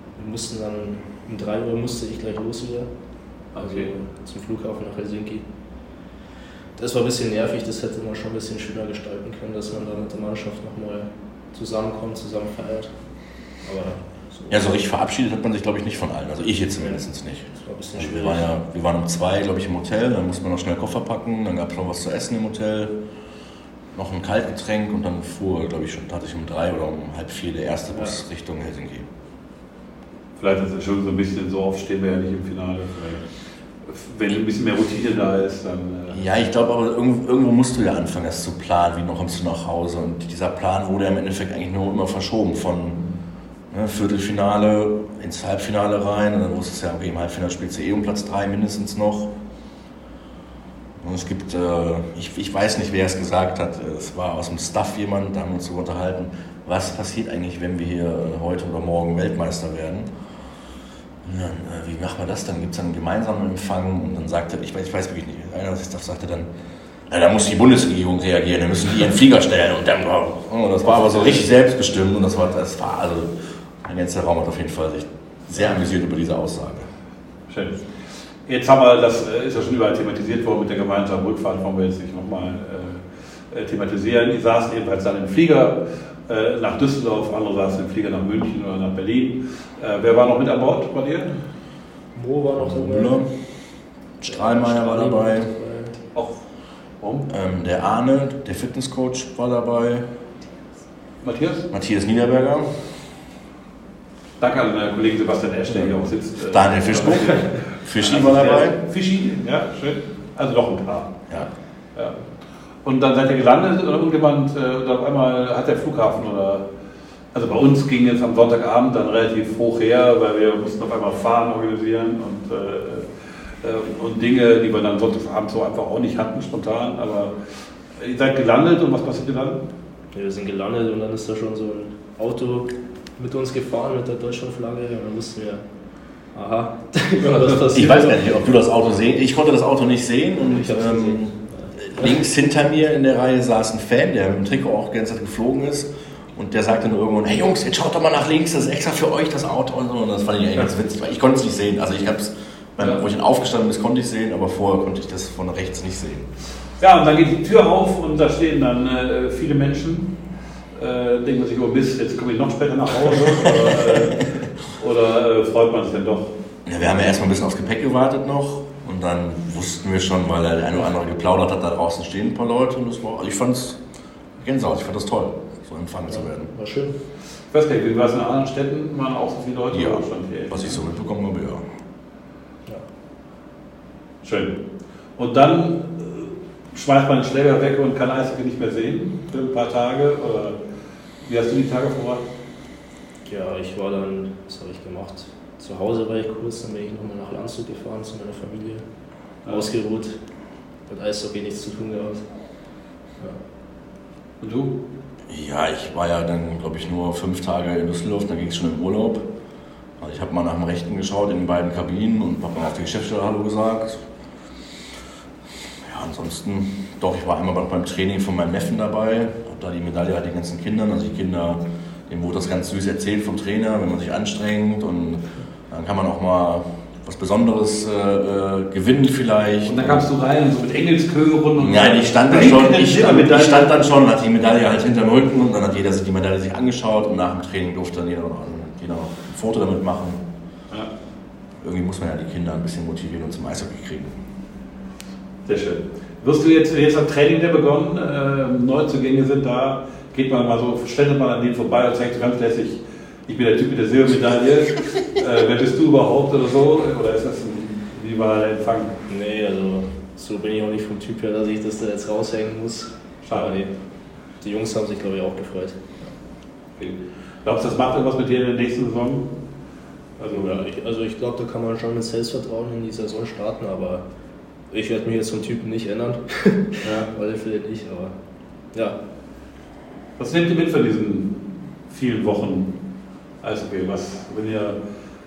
Wir mussten dann um 3 Uhr musste ich gleich los wieder. Also okay. zum Flughafen nach Helsinki das war ein bisschen nervig, das hätte man schon ein bisschen schöner gestalten können, dass man da mit der Mannschaft nochmal zusammenkommt, zusammen feiert. Aber so ja, so richtig verabschiedet hat man sich, glaube ich, nicht von allen. Also ich jetzt zumindest nicht. Das war ein bisschen also wir, waren ja, wir waren um zwei, glaube ich, im Hotel, dann musste man noch schnell Koffer packen, dann gab es noch was zu essen im Hotel, noch ein Kaltgetränk und dann fuhr, glaube ich, schon hatte ich um drei oder um halb vier der erste Bus ja. Richtung Helsinki. Vielleicht ist es schon so ein bisschen so oft stehen wir ja nicht im Finale. Wenn ein bisschen mehr Routine da ist, dann. Äh ja, ich glaube aber irgendwo, irgendwo, musst du ja anfangen, das zu planen, wie noch kommst du nach Hause. Und dieser Plan wurde ja im Endeffekt eigentlich nur immer verschoben von ne, Viertelfinale ins Halbfinale rein. Und dann wusstest du ja, okay, im Halbfinale spielst du eh um Platz 3 mindestens noch. Und es gibt, äh, ich, ich weiß nicht, wer es gesagt hat, es war aus dem Staff jemand, da haben wir uns so unterhalten, was passiert eigentlich, wenn wir hier heute oder morgen Weltmeister werden ja, wie macht man das dann? Gibt es dann einen gemeinsamen Empfang? Und dann sagte, ich weiß, ich weiß wirklich nicht, einer das sagte dann, ja, da muss die Bundesregierung reagieren, da müssen die ihren Flieger stellen. Und dann, oh, das war aber so richtig selbstbestimmt und das war, das war also, ein ganzer Raum hat auf jeden Fall sich sehr amüsiert über diese Aussage. Schön. Jetzt haben wir, das äh, ist ja schon überall thematisiert worden mit der gemeinsamen Rückfahrt, wollen wir jetzt nicht nochmal äh, äh, thematisieren. Die saßen jedenfalls dann im Flieger äh, nach Düsseldorf, andere saßen im Flieger nach München oder nach Berlin. Äh, wer war noch mit an Bord bei dir? Mo war noch dabei. Müller. Strahlmeier war dabei. Auch. Warum? Ähm, der Arne, der Fitnesscoach, war dabei. Matthias? Matthias Niederberger. Danke an meinen Kollegen Sebastian Esch, der hier auch sitzt. Äh, Daniel Fischbuch. Fischi war dabei. Fischi, ja, schön. Also doch ein paar. Ja. ja. Und dann seid ihr gelandet oder irgendjemand, äh, oder auf einmal hat der Flughafen oder. Also bei uns ging jetzt am Sonntagabend dann relativ hoch her, weil wir mussten auf einmal Fahren organisieren und, äh, äh, und Dinge, die wir dann Sonntagabend so einfach auch nicht hatten, spontan. Aber ihr seid gelandet und was passiert dann? Ja, wir sind gelandet und dann ist da schon so ein Auto mit uns gefahren mit der Deutschlandflagge und dann mussten wir Aha, Ich weiß gar nicht, ob du das Auto sehen. Ich konnte das Auto nicht sehen und ich ähm, links hinter mir in der Reihe saß ein Fan, der mit dem Trikot auch die ganze Zeit geflogen ist. Und der sagte nur irgendwann, hey Jungs, jetzt schaut doch mal nach links, das ist extra für euch das Auto und so. Und das fand ich eigentlich ganz witzig, weil ich konnte es nicht sehen. Also ich habe es, ja. wo ich dann aufgestanden bin, konnte ich sehen, aber vorher konnte ich das von rechts nicht sehen. Ja, und dann geht die Tür auf und da stehen dann äh, viele Menschen. Äh, denkt man sich, oh Mist, jetzt komme ich noch später nach Hause. äh, oder äh, freut man sich dann doch? Ja, wir haben ja erstmal ein bisschen aufs Gepäck gewartet noch. Und dann wussten wir schon, weil der eine oder andere geplaudert hat, da draußen stehen ein paar Leute. Und das war, ich fand es Gänsehaut, ich fand das toll, so empfangen ja, zu werden. War schön. Ich weiß gar nicht, wie war es in anderen Städten? Waren auch so viele Leute? Ja, was ich so mitbekommen habe, ja. ja. Schön. Und dann äh, schmeißt man den Schläger weg und kann Eishockey nicht mehr sehen für ein paar Tage? Oder wie hast du die Tage verbracht? Ja, ich war dann, was habe ich gemacht? Zu Hause war ich kurz, dann bin ich nochmal nach Landshut gefahren zu meiner Familie. Ausgeruht. Mit Eishockey nichts zu tun gehabt. Ja. Und du? Ja, ich war ja dann, glaube ich, nur fünf Tage in Düsseldorf, dann ging es schon im Urlaub. Also ich habe mal nach dem Rechten geschaut in den beiden Kabinen und habe mal auf die Geschäftsstelle Hallo gesagt. Ja, ansonsten, doch, ich war einmal beim Training von meinem Neffen dabei, habe da die Medaille halt den ganzen Kindern, also die Kinder, denen wurde das ganz süß erzählt vom Trainer, wenn man sich anstrengt und dann kann man auch mal was Besonderes äh, äh, gewinnen vielleicht. Und dann kamst du rein so mit Engelskören und. Nein, ich stand dann schon, ich stand, ich stand dann schon, hatte die Medaille halt hinter dem Rücken und dann hat jeder sich die Medaille sich angeschaut und nach dem Training durfte dann jeder noch, jeder noch ein Foto damit machen. Ja. irgendwie muss man ja die Kinder ein bisschen motivieren und zum Eishockey kriegen. Sehr schön. Wirst du jetzt, jetzt hat Training der begonnen, äh, Neuzugänge sind da, geht man mal so, stellt man an denen vorbei und zeigt so ganz lässig, ich bin der Typ mit der Silbermedaille, äh, wer bist du überhaupt oder so, oder ist das ein, wie war der Empfang? Nee, also so bin ich auch nicht vom Typ her, dass ich das da jetzt raushängen muss. Schade. Aber die, die Jungs haben sich, glaube ich, auch gefreut. Okay. Glaubst du, das macht irgendwas mit dir in der nächsten Saison? Also, Ja, ich, also ich glaube, da kann man schon mit Selbstvertrauen in die Saison starten, aber ich werde mich jetzt vom Typen nicht ändern. ja. Auf alle Fälle nicht, aber ja. Was nehmt ihr mit von diesen vielen Wochen Eishockey? Was, wenn ihr